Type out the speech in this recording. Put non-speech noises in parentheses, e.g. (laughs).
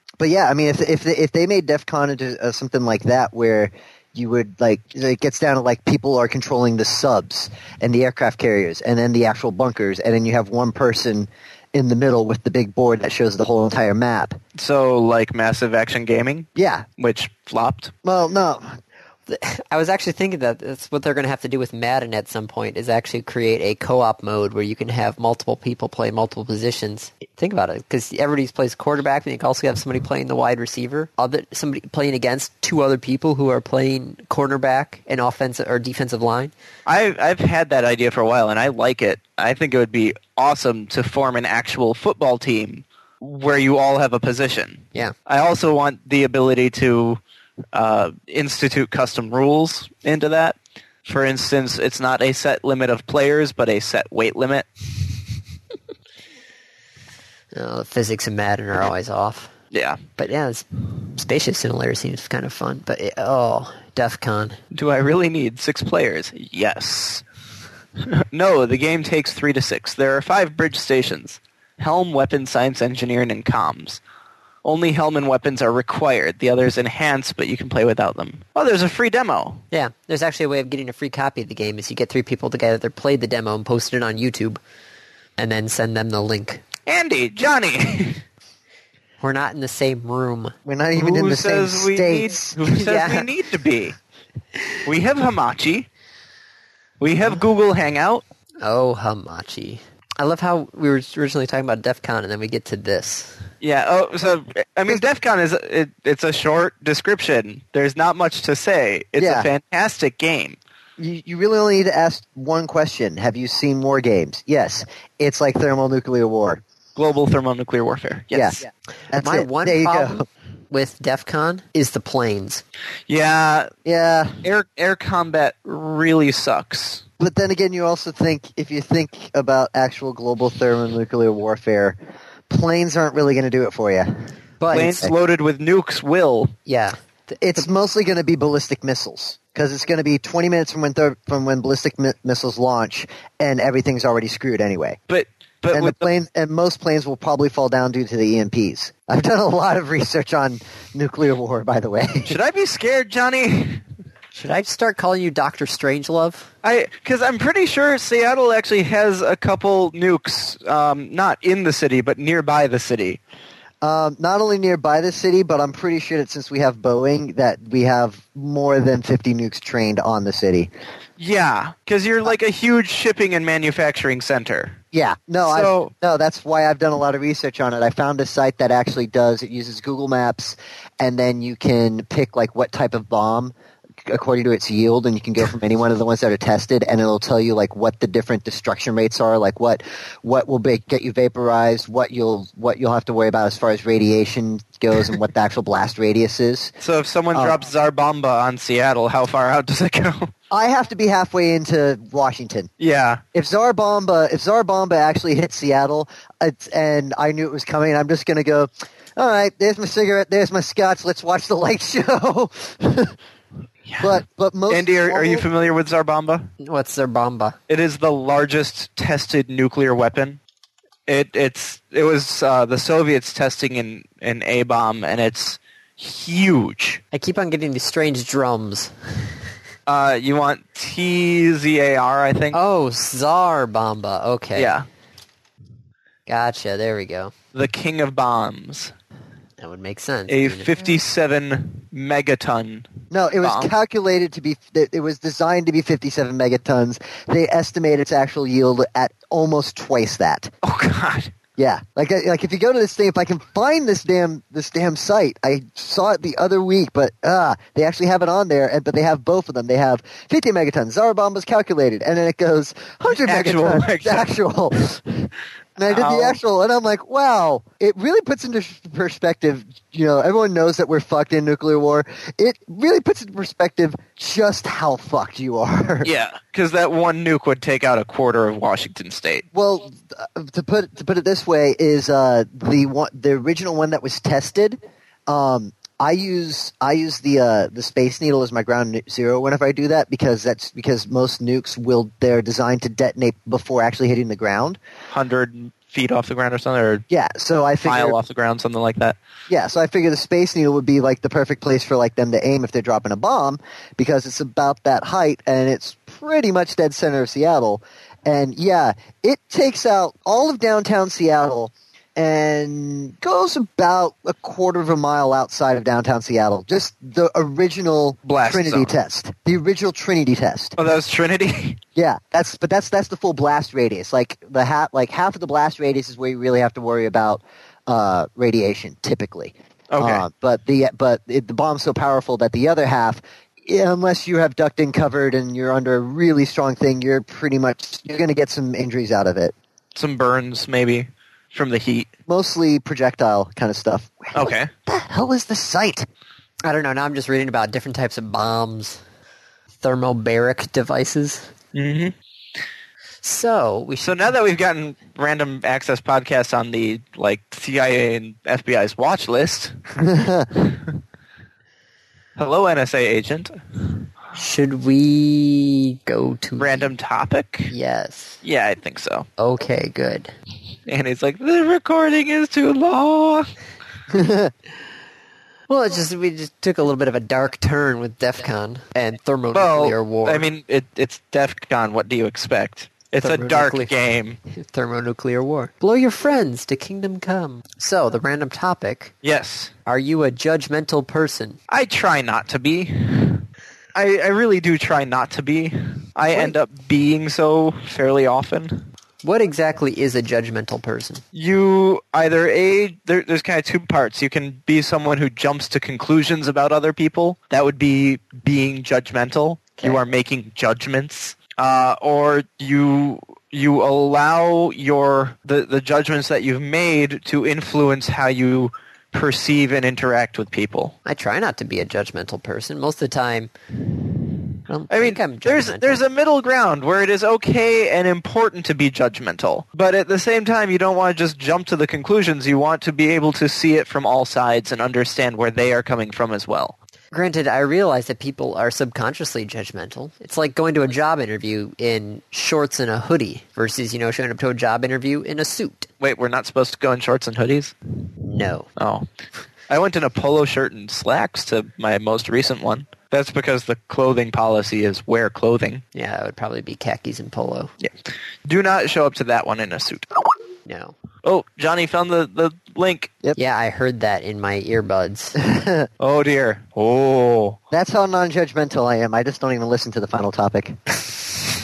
But yeah, I mean, if if they, if they made DEF CON into uh, something like that, where you would like it gets down to like people are controlling the subs and the aircraft carriers, and then the actual bunkers, and then you have one person in the middle with the big board that shows the whole entire map. So like massive action gaming, Yeah. which flopped. Well, no, I was actually thinking that that's what they're going to have to do with Madden at some point is actually create a co-op mode where you can have multiple people play multiple positions. Think about it, because everybody plays quarterback, but you can also have somebody playing the wide receiver, other somebody playing against two other people who are playing cornerback and offensive or defensive line. I've I've had that idea for a while, and I like it. I think it would be awesome to form an actual football team where you all have a position. Yeah, I also want the ability to uh, institute custom rules into that. For instance, it's not a set limit of players, but a set weight limit. Uh, the physics and Madden are always off. Yeah. But yeah, it's, Spaceship Simulator seems kind of fun. But it, oh, DEF CON. Do I really need six players? Yes. (laughs) no, the game takes three to six. There are five bridge stations Helm, Weapons, Science, Engineering, and Comms. Only Helm and Weapons are required. The others enhance, but you can play without them. Oh, there's a free demo. Yeah, there's actually a way of getting a free copy of the game is you get three people together, played the demo, and posted it on YouTube, and then send them the link. Andy, Johnny. We're not in the same room. we're not (laughs) even in Who the same says we need- states. (laughs) who says (laughs) Yeah. we need to be? We have Hamachi. We have Google Hangout. Oh, Hamachi. I love how we were originally talking about DEF CON, and then we get to this. Yeah. Oh, so I mean, DEF CON is it, it's a short description. There's not much to say. It's Yeah. a fantastic game. You, you really only need to ask one question. Have you seen war games? Yes. It's like thermonuclear war. Global thermonuclear warfare. Yes. Yeah. That's My it. one there you problem go. with DEF CON is the planes. Yeah. (laughs) Yeah. Air air combat really sucks. But then again, you also think, if you think about actual global thermonuclear warfare, planes aren't really going to do it for you. But Planes loaded with nukes will. yeah, It's mostly going to be ballistic missiles because it's going to be 20 minutes from when, thir- from when ballistic mi- missiles launch and everything's already screwed anyway. But but and the with the- planes and most planes will probably fall down due to the EMPs. I've done a lot of research on nuclear war, by the way. (laughs) should I be scared, Johnny? (laughs) should I start calling you Doctor Strangelove? I because I'm pretty sure Seattle actually has a couple nukes, um, not in the city but nearby the city. um, not only nearby the city, but I'm pretty sure that since we have Boeing, that we have more than 50 nukes trained on the city. Yeah, because you're like a huge shipping and manufacturing center. Yeah, no, So- I no. That's why I've done a lot of research on it. I found a site that actually does. It uses Google Maps, and then you can pick like what type of bomb according to its yield, and you can go from any one of the ones that are tested, and it'll tell you like what the different destruction rates are, like what what will ba- get you vaporized, what you'll what you'll have to worry about as far as radiation goes, and what the actual blast radius is. So if someone Oh. drops Zarbomba on Seattle, how far out does it go? (laughs) I have to be halfway into Washington. yeah, if Tsar Bomba, if Tsar Bomba actually hit Seattle, it's, and I knew it was coming, I'm just gonna go. All right, there's my cigarette, there's my scotch. Let's watch the light (laughs) show. But but most Andy, are, are you normal- familiar with Zarbomba? What's their bomba? It is the largest tested nuclear weapon. It it's it was uh, the Soviets testing an an A bomb, and it's huge. I keep on getting these strange drums. Uh, you want T Z A R, I think. Oh, Czar Bomba. Okay. Yeah, Gotcha. There we go. the king of bombs, That would make sense. a I mean, if- fifty-seven megaton. No, it was bomb? calculated to be. It was designed to be 57 megatons. They estimate its actual yield at almost twice that. Oh (laughs) God. Yeah, like I- like if you go to this thing, if I can find this damn this damn site, I saw it the other week, but ah, they actually have it on there, and but they have both of them. They have 50 megatons. Zara bomb was calculated, and then it goes (laughs) 100 Actual megatons. megatons. Actual. And I did Ow. the actual, and I'm like, wow, it really puts into sh- perspective. You know, everyone knows that we're fucked in nuclear war. It really puts into perspective just how fucked you are. (laughs) Yeah, because that one nuke would take out a quarter of Washington State. Well, uh, to put to put it this way, is uh, the one the original one that was tested. Um, I use I use the uh, the Space Needle as my ground nu- zero whenever I do that because that's because most nukes will they're designed to detonate before actually hitting the ground. Hundred feet off the ground or something, or Yeah, so I figure mile off the ground, something like that. Yeah, so I figure the Space Needle would be like the perfect place for like them to aim if they're dropping a bomb because it's about that height and it's pretty much dead center of Seattle. And yeah, it takes out all of downtown Seattle and goes about a quarter of a mile outside of downtown Seattle. Just the original Blast Trinity zone. test. The original Trinity test. Oh, that was Trinity. Yeah, that's but that's that's the full blast radius. Like the half like half of the blast radius is where you really have to worry about uh, radiation typically. Okay. Uh, but the but it, the bomb's so powerful that the other half, yeah, unless you have ducked in covered and you're under a really strong thing, you're pretty much you're going to get some injuries out of it. (laughs) Some burns, maybe from the heat. Mostly projectile kind of stuff. Okay. What the hell is the site? (laughs) I don't know. Now I'm just reading about different types of bombs, thermobaric devices. Mm-hmm. So we So should. now that we've gotten random access podcasts on the like CIA and FBI's watch (laughs) list, hello NSA agent. Should we go to Random topic? Yes. Yeah, I think so. Okay. Good. And he's like, the recording is too long. Well, it's just we just took a little bit of a dark turn with DEF CON and thermonuclear Well, war. I mean, it, it's DEF CON. What do you expect? It's a dark Thermonuclear. game. thermonuclear war. Blow your friends to kingdom come. So the random topic: Yes. Are you a judgmental person? I try not to be. I, I really do try not to be. I end up being so fairly often. What exactly is a judgmental person? you either a there, there's kind of two parts you can be someone who jumps to conclusions about other people that would be being judgmental you Okay. are making judgments uh, or you you allow your the, the judgments that you've made to influence how you perceive and interact with people I try not to be a judgmental person most of the time. I, don't I mean, think I'm there's judgmental. there's a middle ground where it is okay and important to be judgmental, but at the same time, you don't want to just jump to the conclusions. You want to be able to see it from all sides and understand where they are coming from as well. Granted, I realize that people are subconsciously judgmental. It's like going to a job interview in shorts and a hoodie versus, you know, showing up to a job interview in a suit. Wait, we're not supposed to go in shorts and hoodies? No. Oh, I went in a polo shirt and slacks to my most recent one. That's because the clothing policy is wear clothing. Yeah, it would probably be khakis and polo. Yeah. Do not show up to that one in a suit. No. Oh, Johnny found the, the link. Yep. Yeah, I heard that in my earbuds. (laughs) Oh dear. Oh. That's how non-judgmental I am. I just don't even listen to the final topic.